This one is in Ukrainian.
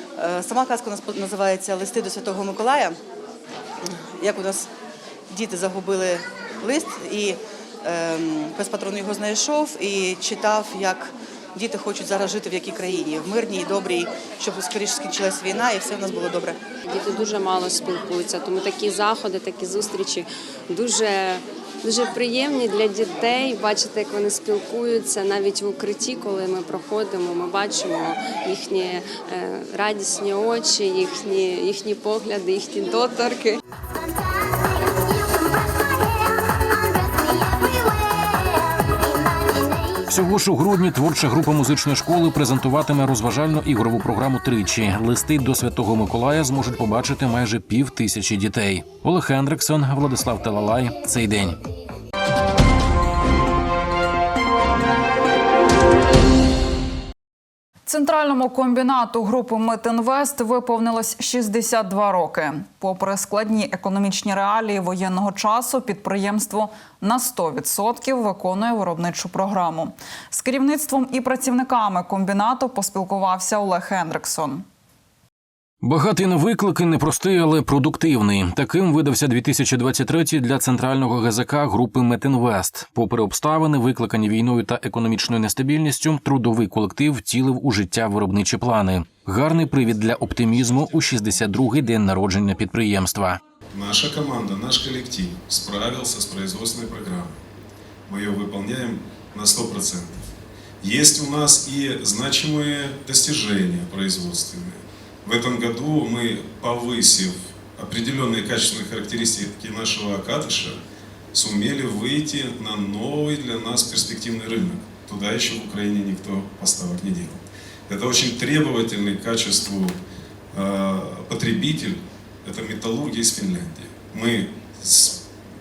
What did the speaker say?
е, сама казка у нас називається Листи до Святого Миколая. Як у нас діти загубили лист, і ем, пес патрон його знайшов і читав, як діти хочуть зараз жити в якій країні, в мирній, добрій, щоб скоріше скінчилась війна і все в нас було добре. Діти дуже мало спілкуються, тому такі заходи, такі зустрічі дуже. Дуже приємні для дітей бачити, як вони спілкуються навіть в укритті, коли ми проходимо. Ми бачимо їхні е, радісні очі, їхні, їхні погляди, їхні доторки. Всього ж у грудні творча група музичної школи презентуватиме розважальну ігрову програму тричі. Листи до Святого Миколая зможуть побачити майже пів тисячі дітей. Олег Хендриксон, Владислав Талалай. Цей день. Центральному комбінату групи Метинвест виповнилось 62 роки. Попри складні економічні реалії воєнного часу, підприємство на 100% виконує виробничу програму. З керівництвом і працівниками комбінату поспілкувався Олег Хендриксон. Багатий на виклики непростий, але продуктивний. Таким видався 2023 для центрального ГЗК групи Метинвест. Попри обставини, викликані війною та економічною нестабільністю, трудовий колектив втілив у життя виробничі плани. Гарний привід для оптимізму у 62-й день народження підприємства. Наша команда, наш колектив справився з производственною програмою. Ми його виконуємо на 100%. Є у нас і значимі достіження производственні. В этом году мы, повысив определенные качественные характеристики нашего окатыша, сумели выйти на новый для нас перспективный рынок. Туда еще в Украине никто поставок не делал. Это очень требовательный к качеству э, потребитель, это металлургия из Финляндии. Мы с-